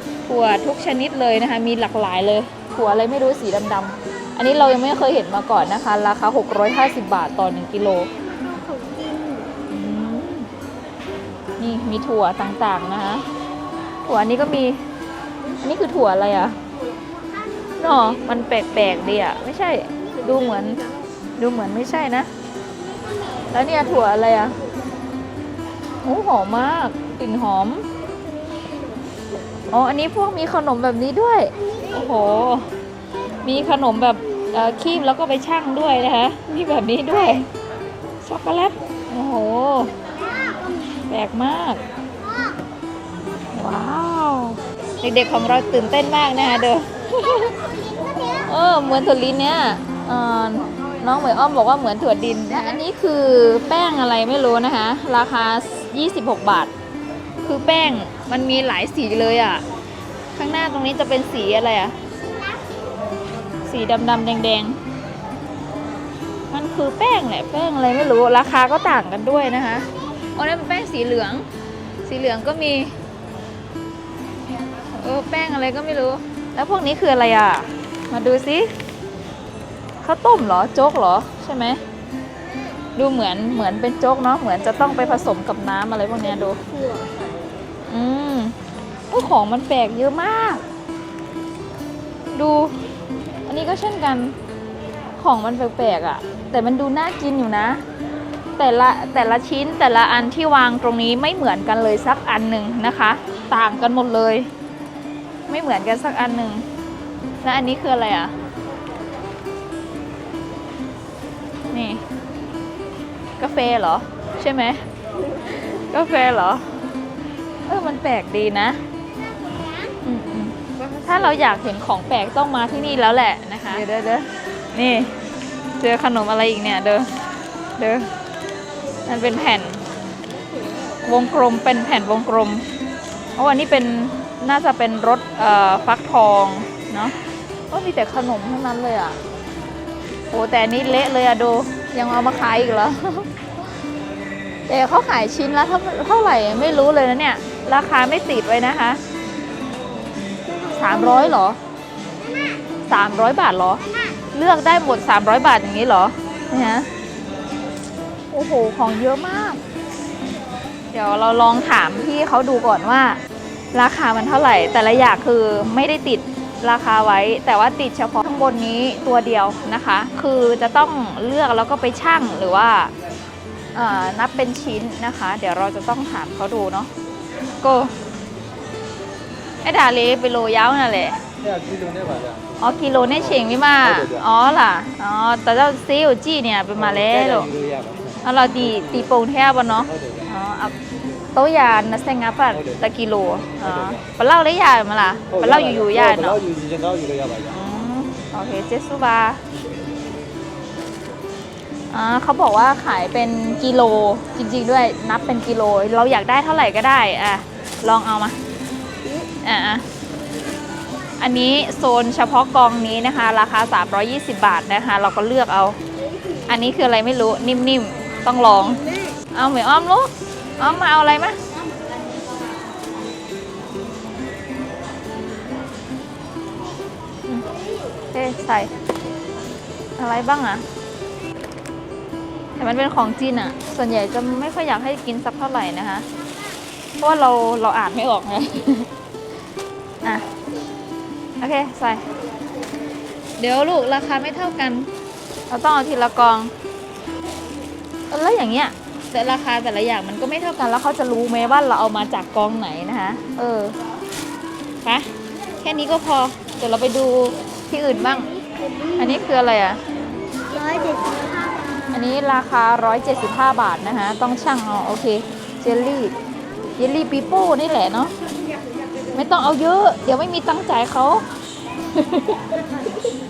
ถั่วทุกชนิดเลยนะคะ มีหลากหลายเลย ถั่วอะไรไม่รู้สีดำๆอันนี้เรายังไม่เคยเห็นมาก่อนนะคะ ราคา 650 บาทต่อ 1กิโล มีถั่วต่างๆนะคะถั่วอันนี้ก็มีอันนี้คือถั่วอะไรอะ่ะเนาะมันแปลกๆดีอะ่ะไม่ใช่ดูเหมือน ดูเหมือนไม่ใช่นะ แล้วเนี่ยถั่วอะไรอะ่ะโอ้หอมมากกลิ่นหอมอ๋ออันนี้พวกมีขนมแบบนี้ด้วยโอ้โห มีขนมแบบเอ่อคีบแล้วก็ไปชั่งด้วยนะคะมีแบบนี้ด้วยช็อกโกแลตโอ้โห แปลกมาก ว้าว เด็กๆของเราตื่นเต้นมากนะคะเด้อเออเหมือนถั่วลินเนี่ยเอ่อน้องเหมยอ้อมบอกว่าเหมือนถั่วดินและอันนี้คือแป้งอะไรไม่รู้นะคะ ราคา 26 บาท คือแป้งมันมีหลายสีเลยอะ่ะ ข้างหน้าตรงนี้จะเป็นสีอะไรอะ่ะ สีดำๆแดงๆ มันคือแป้งแหละแป้งอะไรไม่รู้ ราคาก็ต่างกันด้วยนะคะ อ๋อนั่นเป็นแป้งสีเหลือง สีเหลืองก็มีเออแป้งอะไรก็ไม่รู้ แล้วพวกนี้คืออะไรอะ มาดูสิข้าวต้มเหรอโจ๊กเหรอใช่ไหมดูเหมือนเหมือนเป็นโจ๊กเนาะเหมือนจะต้องไปผสมกับน้ำอะไรพวกเนี้ยดูถั่วอืมโอ้ของมันแปลกเยอะมาก ดู อันนี้ก็เช่นกันของมันแปลกๆอะ่ะ แต่มันดูน่ากินอยู่นะ แต่ละแต่ละชิ้นแต่ละอันที่วางตรงนี้ไม่เหมือนกันเลยสักอันหนึ่งนะคะ ต่างกันหมดเลย ไม่เหมือนกันสักอันหนึ่งแล้วอันนี้คืออะไรอะ นี่ กาแฟเหรอ ใช่ไหมกาแฟเหรอ เออมันแปลกดีนะอืมอืมถ้าเราอยากเห็นของแปลกต้องมาที่นี่แล้วแหละนะคะ เดี๋ยวเดี๋ยวเดี๋ยวนี่ เจอขนมอะไรอีกเนี่ยเด้อเด้อ มันเป็นแผ่นวงกลมเป็นแผ่นวงกลมโอ้อันนี้เป็นน่าจะเป็นรสฟักทองเนาะก็มีแต่ขนมทั้งนั้นเลยอะโอ้แต่นี้เละเลยอะดูยังเอามาขายอีกเหรอแต่เขาขายชิ้นละเท่าเท่าไหร่ไม่รู้เลยนะเนี่ย ราคาไม่ติดไว้นะคะสามร้อยหรอสามร้อยบาทหรอ เลือกได้หมดสามร้อยบาทอย่างนี้เหรอนะฮะ โอ้โห ของเยอะมาก เดี๋ยวเราลองถามพี่เขาดูก่อนว่า ราคามันเท่าไหร่ แต่ละอย่างคือไม่ได้ติดราคาไว้ แต่ว่าติดเฉพาะข้างบนนี้ตัวเดียวนะคะ คือจะต้องเลือกแล้วก็ไปชั่งหรือว่าเอ่อนับเป็นชิ้นนะคะ เดี๋ยวเราจะต้องถามเขาดูเนาะโกไอ้ดาเลไปโลยาวนั่นแหละเนี่ยกิโลเนี่ยป่ะเนี่ยอ๋อกิโลเนี่ยเชงไม่มาเดี๋ยวเดี๋ยวอ๋อล่ะอ๋อแต่เจ้าซีอิ๊วจี้เนี่ยเป็นมาแล้ว เอาเราตีตีโป่งแทบบ่เนาะอ๋อเอาโต๊ะยานะเซงับอะตะกิโลอ๋อปลาเล่าได้ยามาล่ะปลาเล่าอยู่ๆยาเราเนาะอยู่ยาเลยยาะโอเคเจสุบาอ่าเขาบอกว่าขายเป็นกิโลจริง ๆ ด้วยนับเป็นกิโล เราอยากได้เท่าไหร่ก็ได้อะลองเอามาอะอะอันนี้โซนเฉพาะกองนี้นะคะ ราคา 320 บาทนะคะ เราก็เลือกเอา อันนี้คืออะไรไม่รู้นิ่มๆ ต้องลอง เอาเหมือนอ้อมลูก อ้อมมาเอาอะไรมาเอ๊ใส่ อะไรบ้างอะแต่มันเป็นของจีนอะส่วนใหญ่จะไม่ค่อยอยากให้กินสักเท่าไหร่นะคะ เพราะว่าเราเราอ่านไม่ออกไงอะ โอเค ใส่ เดี๋ยวลูกราคาไม่เท่ากัน เราต้องเอาทีละกอง แล้วอย่างเงี้ยแต่ราคาแต่ละอย่างมันก็ไม่เท่ากันแล้วเขาจะรู้ไหมว่าเราเอามาจากกองไหนนะคะ เออไปะแค่นี้ก็พอ เดี๋ยวเราไปดูที่อื่นบ้าง อันนี้คืออะไรอะร้อยเจ็ดสิบห้าอันนี้ราคา 175 บาทนะคะ ต้องช่างเอาโอเค เจลลี่ เจลลี่ปีโป้นี่แหละเนาะ ไม่ต้องเอาเยอะ เดี๋ยวไม่มีตังค์จ่ายเขา